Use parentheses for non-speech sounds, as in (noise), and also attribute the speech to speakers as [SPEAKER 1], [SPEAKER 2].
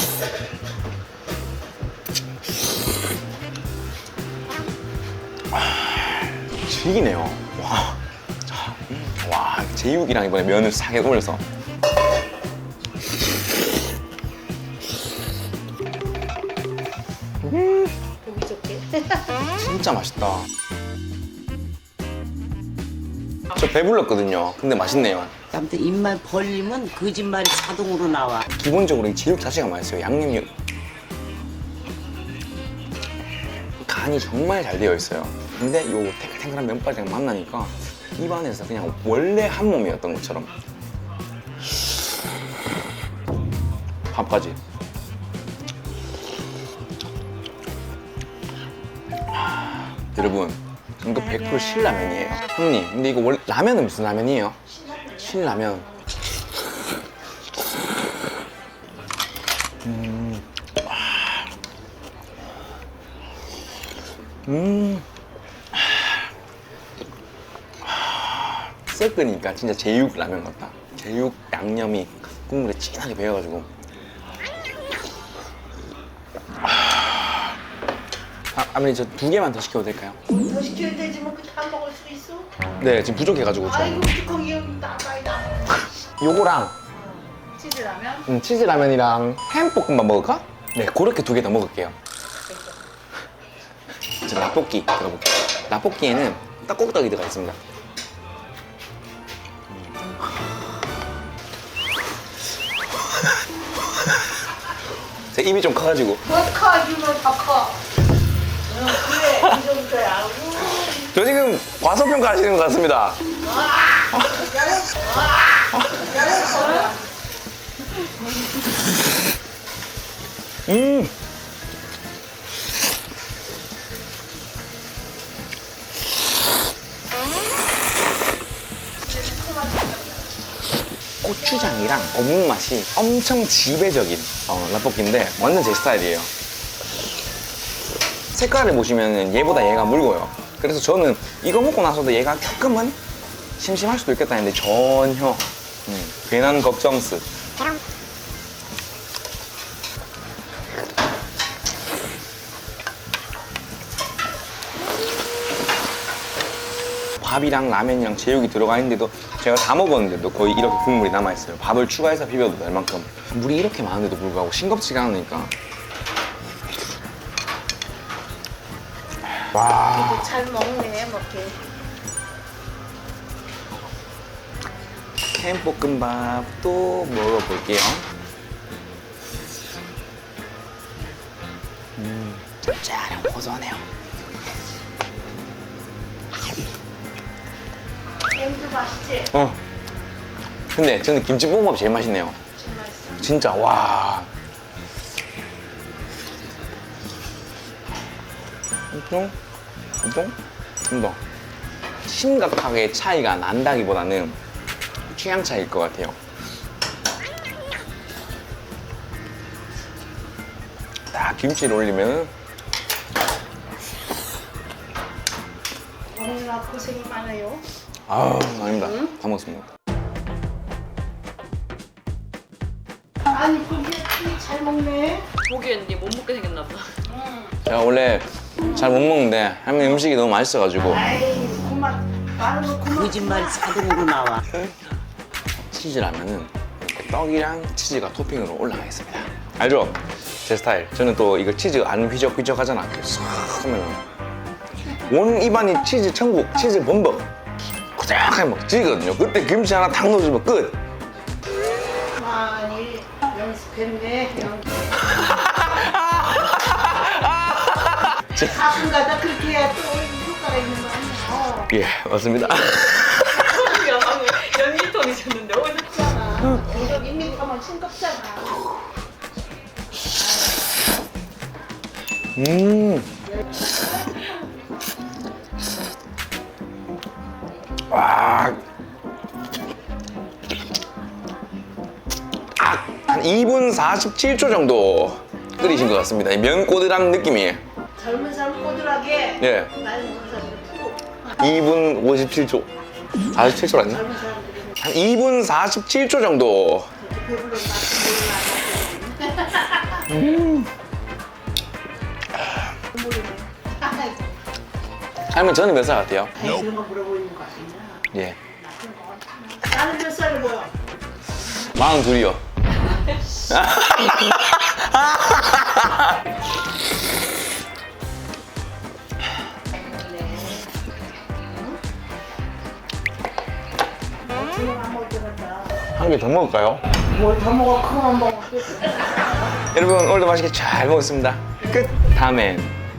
[SPEAKER 1] 질기네요. 와. 자, 음, 와, 제육이랑 이번에 면을 싹 올려서.
[SPEAKER 2] 보기 좋게.
[SPEAKER 1] 진짜 맛있다. 저 배불렀거든요. 근데 맛있네요.
[SPEAKER 3] 아무튼 입만 벌리면 거짓말이 자동으로 나와.
[SPEAKER 1] 기본적으로 이 제육 자체가 맛있어요. 양념이 간이 정말 잘 되어 있어요. 근데 요 탱글탱글한 면발이랑 만나니까 입안에서 그냥 원래 한 몸이었던 것처럼 밥까지. 하, 여러분, 이거 100% 신라면이에요. 형님, 근데 이거 원 라면은 무슨 라면이에요? 신라면. 음. 섞으니까 진짜 제육 라면 같다. 제육 양념이 국물에 진하게 배어가지고. 아, 아버님 저 두 개만 더 시켜도 될까요?
[SPEAKER 2] 더 시켜야 되지 뭐안 먹을 수 있어?
[SPEAKER 1] 네, 지금 부족해가지고
[SPEAKER 2] 아이고
[SPEAKER 1] 좀.
[SPEAKER 2] 뚜껑이
[SPEAKER 1] 요거랑
[SPEAKER 4] 치즈 라면?
[SPEAKER 1] 음, 치즈 라면이랑 햄 볶음밥 먹을까? 네, 그렇게 두 개 더 먹을게요. 저 라볶이 들어볼게요. 라볶이에는 떡국떡이 들어가 있습니다. (laughs) 제 입이 좀 커가지고
[SPEAKER 2] 더 커, 이거 더 커. 어, 그래, 이 정도야.
[SPEAKER 1] 저 지금 과소평가 하시는 것 같습니다. 음. 고추장이랑 어묵 맛이 엄청 지배적인 어, 라볶이인데 완전 제 스타일이에요. 색깔을 보시면 얘보다 얘가 묽어요. 그래서 저는 이거 먹고 나서도 얘가 조금은 심심할 수도 있겠다 했는데 전혀 음, 괜한 걱정스. 밥이랑 라면이랑 제육이 들어가 있는데도 제가 다 먹었는데도 거의 이렇게 국물이 남아있어요. 밥을 추가해서 비벼도 될 만큼. 물이 이렇게 많은데도 불구하고 싱겁지가 않으니까. 와.
[SPEAKER 2] 잘 먹네, 먹게.
[SPEAKER 1] 햄볶음밥 또 먹어볼게요. 음, 짭짤하고 고소하네요.
[SPEAKER 2] 햄도 맛있지?
[SPEAKER 1] 어. 근데 저는 김치볶음밥 제일 맛있네요.
[SPEAKER 2] 맛있어.
[SPEAKER 1] 진짜 와. 엄청 엄청 좀더 심각하게 차이가 난다기보다는 취향 차이일 것 같아요. 딱 김치를 올리면
[SPEAKER 2] 오늘아 고생이 많아요.
[SPEAKER 1] 아우 아닙니다. 다 먹습니다.
[SPEAKER 2] 아니, 그게 잘 먹네.
[SPEAKER 4] 보기엔 니못 먹게 생겼나 보다.
[SPEAKER 1] 제가 원래 잘 못 먹는데 할머니 음식이 너무 맛있어가지고
[SPEAKER 2] 아이, 그만. 많은 거 그만.
[SPEAKER 3] 거짓말이 자동으로 나와.
[SPEAKER 1] 치즈라면은 이렇게 떡이랑 치즈가 토핑으로 올라가 있습니다. 알죠? 제 스타일. 저는 또 이거 치즈 안 휘적휘적 하잖아. 이렇게 싹 하면은 온 입안이 치즈 천국, 치즈 범벅. 꾸덕하게 먹지거든요. 그때 김치 하나 탁 넣어주면 끝.
[SPEAKER 2] 많이 연습했네. (laughs) 연기. 가끔 가다 그렇게 해야 또 효과가 있는 거 아니야? 어.
[SPEAKER 1] 예, 맞습니다. (laughs)
[SPEAKER 4] 이셨는데
[SPEAKER 2] 어렵잖아. 여기가 밋밋하면 싱겁잖아.
[SPEAKER 1] 음. 와. 2분 47초 정도 끓이신 것 같습니다. 면꼬들한 느낌이.
[SPEAKER 2] 젊은 사람 꼬들하게
[SPEAKER 1] 예.
[SPEAKER 2] 많은 젊은 사람 푸.
[SPEAKER 1] 2분 57초. 47초라니?
[SPEAKER 2] 젊은 사람
[SPEAKER 1] 한 2분 47초 정도.
[SPEAKER 2] 몰라
[SPEAKER 1] 할머니 저는 몇 살 같아요?
[SPEAKER 2] 아니 그런 거 물어보는 거 같냐
[SPEAKER 1] 예.
[SPEAKER 2] 나는 몇 살을 보여
[SPEAKER 1] 42이요. (laughs) (laughs) (laughs) 한 개 더 먹을까요?
[SPEAKER 2] 뭘 더 먹어 그만 먹어
[SPEAKER 1] 여러분 오늘도 맛있게 잘 먹었습니다. 끝. 다음엔